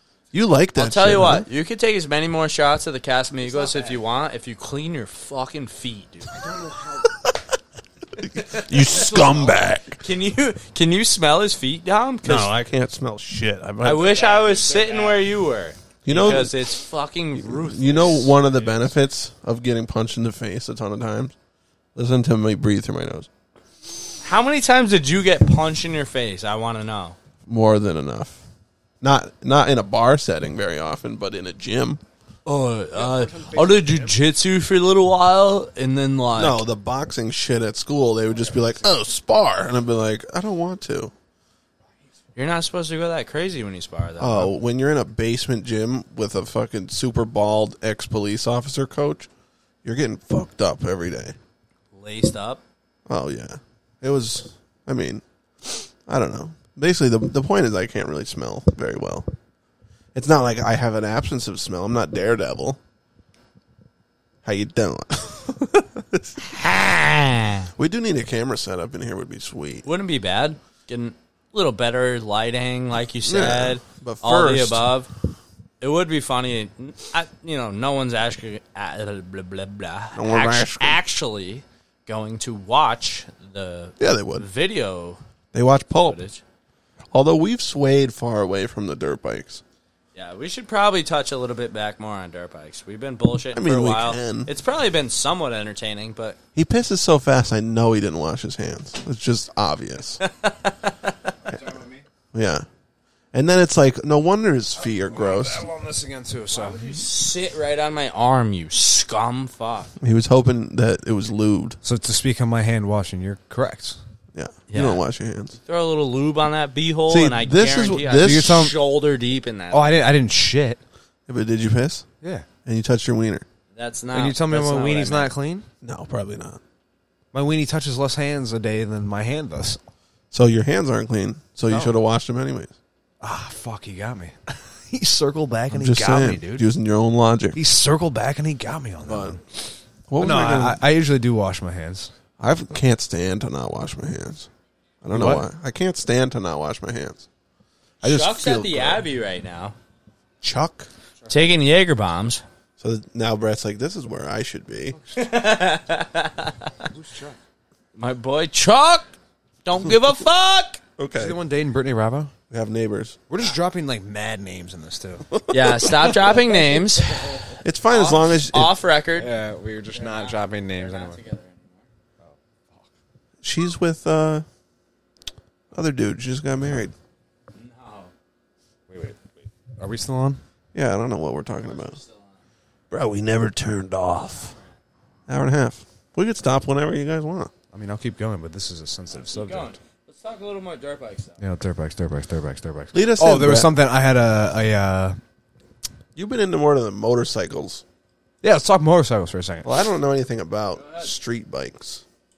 You like that? I'll tell shit, you huh? what, you could take as many more shots of the Casamigos if you want, if you clean your fucking feet, dude. You scumbag. Can you can you smell his feet, Dom? 'Cause I can't smell shit. I, I wish I was sitting where you were. You know- because it's fucking ruthless. You know one of the benefits of getting punched in the face a ton of times? Listen to me breathe through my nose. How many times did you get punched in your face? I want to know. More than enough. Not not in a bar setting very often, but in a gym. Oh, uh, I did jujitsu for a little while, and then like No, the boxing shit at school, they would just be like, "Oh, spar," and I'd be like, "I don't want to." you're not supposed to go that crazy when you spar, though. Oh, when you're in a basement gym with a fucking super bald ex police officer coach, you're getting fucked up every day. Laced up. Oh yeah, it was. I mean, I don't know. Basically, the the point is I can't really smell very well. It's not like I have an absence of smell. I'm not Daredevil. How you doing? we do need a camera setup in here. Would be sweet. Wouldn't be bad. Getting a little better lighting, like you said. Yeah, but all the first- above. It would be funny. I, you know, no one's actually uh, blah, blah, blah, No one's act- asking. actually going to watch the Yeah, they would. video They watch Pulp. footage. Although we've swayed far away from the dirt bikes. Yeah, we should probably touch a little bit back more on dirt bikes. We've been bullshitting I mean, for a we while. can. It's probably been somewhat entertaining, but He pisses so fast, I know he didn't wash his hands. It's just obvious. yeah. And then it's like, no wonder his feet are gross. on this again too. So sit right on my arm, you scum fuck. He was hoping that it was lubed. So to speak on my hand washing, you're correct. Yeah. Yeah. You don't wash your hands. Throw a little lube on that beehole, See, and I this is- guarantee this- I'm You're telling- shoulder deep in that. Oh, I didn't. I didn't shit. Yeah, but did you piss? Yeah. And you touched your wiener? that's not. And you tell me my that's not what I weenie's meant. Oh, not clean? No, probably not. My weenie touches less hands a day than my hand does. So your hands aren't clean, so you should have washed them anyways. Ah, fuck. He got me. he circled back and he Just got saying. me, dude. Using your own logic. He circled back and he got me on that. But one. what was No, I gonna- I, I usually do wash my hands. I can't stand to not wash my hands. I don't know What? why. I can't stand to not wash my hands. I just Chuck's feel at the gross. Abbey right now, Chuck. taking Jaeger bombs. So now Brett's like, "This is where I should be." My boy Chuck, don't give a fuck. Okay, one dating Brittany Rabo? we have neighbors. We're just dropping like mad names in this too. Yeah, stop dropping names It's fine as long as it- off record. yeah, we're just not, dropping names anymore. she's with uh, other dude. She just got married. Wait, wait, wait. Are we still on? Yeah, I don't know what we're talking about, bro. We never turned off. Hour and a half. We could stop whenever you guys want. I mean, I'll keep going, but this is a sensitive subject. Let's talk a little more dirt bike stuff. Yeah, dirt bikes, dirt bikes, dirt bikes, dirt bikes. Lead us Oh, in, there was Brett. something I had a, a uh, You've been into more of the motorcycles. yeah. Let's talk motorcycles for a second. Well, I don't know anything about street bikes.